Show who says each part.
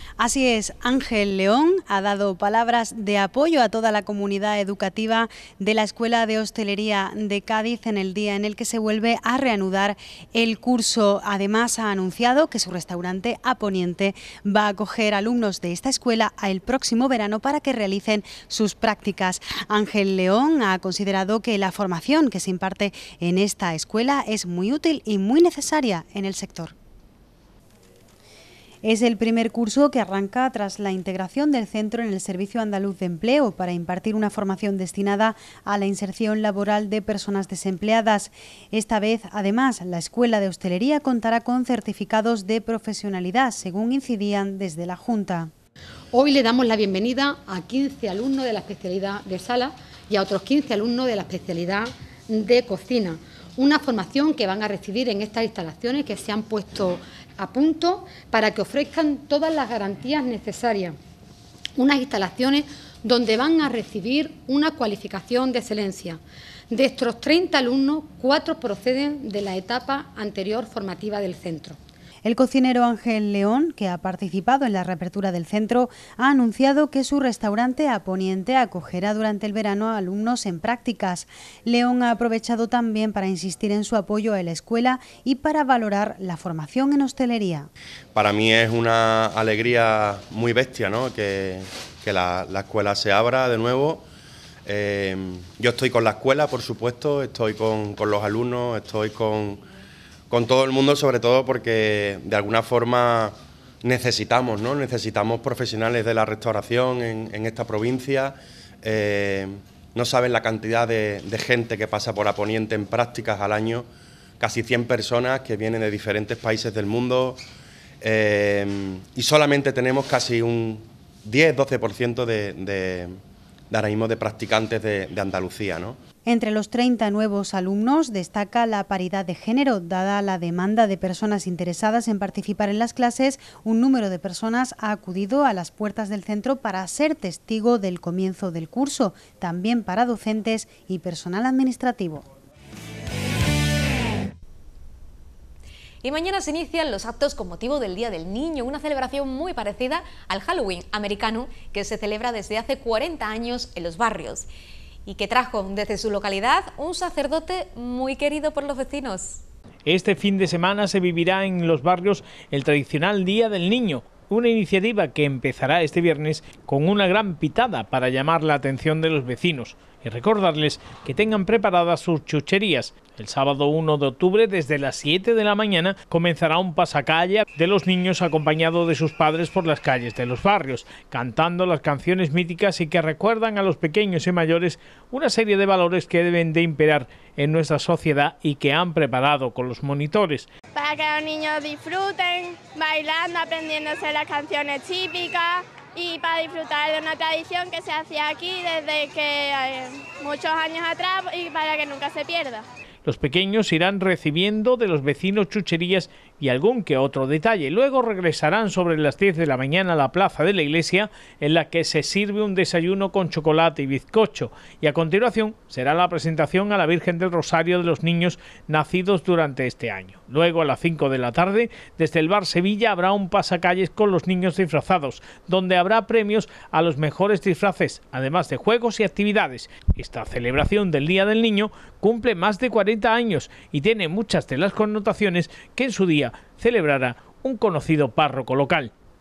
Speaker 1: Así es, Ángel León ha dado palabras de apoyo a toda la comunidad educativa de la Escuela de Hostelería de Cádiz en el día en el que se vuelve a reanudar el curso. Además, ha anunciado que su restaurante A va a acoger alumnos de esta escuela el próximo verano para que realicen sus prácticas. Ángel León ha considerado que la formación que se imparte en esta escuela es muy útil y muy necesaria en el sector. Es el primer curso que arranca tras la integración del centro en el Servicio Andaluz de Empleo para impartir una formación destinada a la inserción laboral de personas desempleadas. Esta vez, además, la Escuela de Hostelería contará con certificados de profesionalidad, según incidían desde la Junta.
Speaker 2: Hoy le damos la bienvenida a 15 alumnos de la especialidad de sala y a otros 15 alumnos de la especialidad de cocina. Una formación que van a recibir en estas instalaciones que se han puesto a punto para que ofrezcan todas las garantías necesarias. Unas instalaciones donde van a recibir una cualificación de excelencia. De estos 30 alumnos, cuatro proceden de la etapa anterior formativa del centro.
Speaker 1: El cocinero Ángel León, que ha participado en la reapertura del centro, ha anunciado que su restaurante a Poniente acogerá durante el verano a alumnos en prácticas. León ha aprovechado también para insistir en su apoyo a la escuela y para valorar la formación en hostelería.
Speaker 3: Para mí es una alegría muy bestia ¿no? que, la, escuela se abra de nuevo. Eh, yo estoy con la escuela, por supuesto, estoy con los alumnos, estoy con con todo el mundo, sobre todo porque de alguna forma necesitamos, ¿no? Necesitamos profesionales de la restauración en, esta provincia. Eh, no saben la cantidad de, gente que pasa por Aponiente en prácticas al año, casi 100 personas que vienen de diferentes países del mundo eh, y solamente tenemos casi un 10-12% de, de, de, practicantes de Andalucía. ¿no?
Speaker 1: Entre los 30 nuevos alumnos destaca la paridad de género. Dada la demanda de personas interesadas en participar en las clases, un número de personas ha acudido a las puertas del centro para ser testigo del comienzo del curso, también para docentes y personal administrativo.
Speaker 4: Y mañana se inician los actos con motivo del Día del Niño, una celebración muy parecida al Halloween americano que se celebra desde hace 40 años en los barrios y que trajo desde su localidad un sacerdote muy querido por los vecinos.
Speaker 5: Este fin de semana se vivirá en los barrios el tradicional Día del Niño, una iniciativa que empezará este viernes con una gran pitada para llamar la atención de los vecinos y recordarles que tengan preparadas sus chucherías. El sábado 1 de octubre, desde las 7 de la mañana, comenzará un pasacalle de los niños acompañado de sus padres por las calles de los barrios, cantando las canciones míticas y que recuerdan a los pequeños y mayores una serie de valores que deben de imperar en nuestra sociedad y que han preparado con los monitores.
Speaker 6: Para que los niños disfruten, bailando, aprendiéndose las canciones típicas, y para disfrutar de una tradición que se hacía aquí desde que eh, muchos años atrás y para que nunca se pierda.
Speaker 5: Los pequeños irán recibiendo de los vecinos chucherías y algún que otro detalle. Luego regresarán sobre las 10 de la mañana a la plaza de la iglesia en la que se sirve un desayuno con chocolate y bizcocho y a continuación será la presentación a la Virgen del Rosario de los niños nacidos durante este año. Luego a las 5 de la tarde desde el bar Sevilla habrá un pasacalles con los niños disfrazados donde habrá premios a los mejores disfraces además de juegos y actividades. Esta celebración del Día del Niño cumple más de 40 años y tiene muchas de las connotaciones que en su día celebrará un conocido párroco local.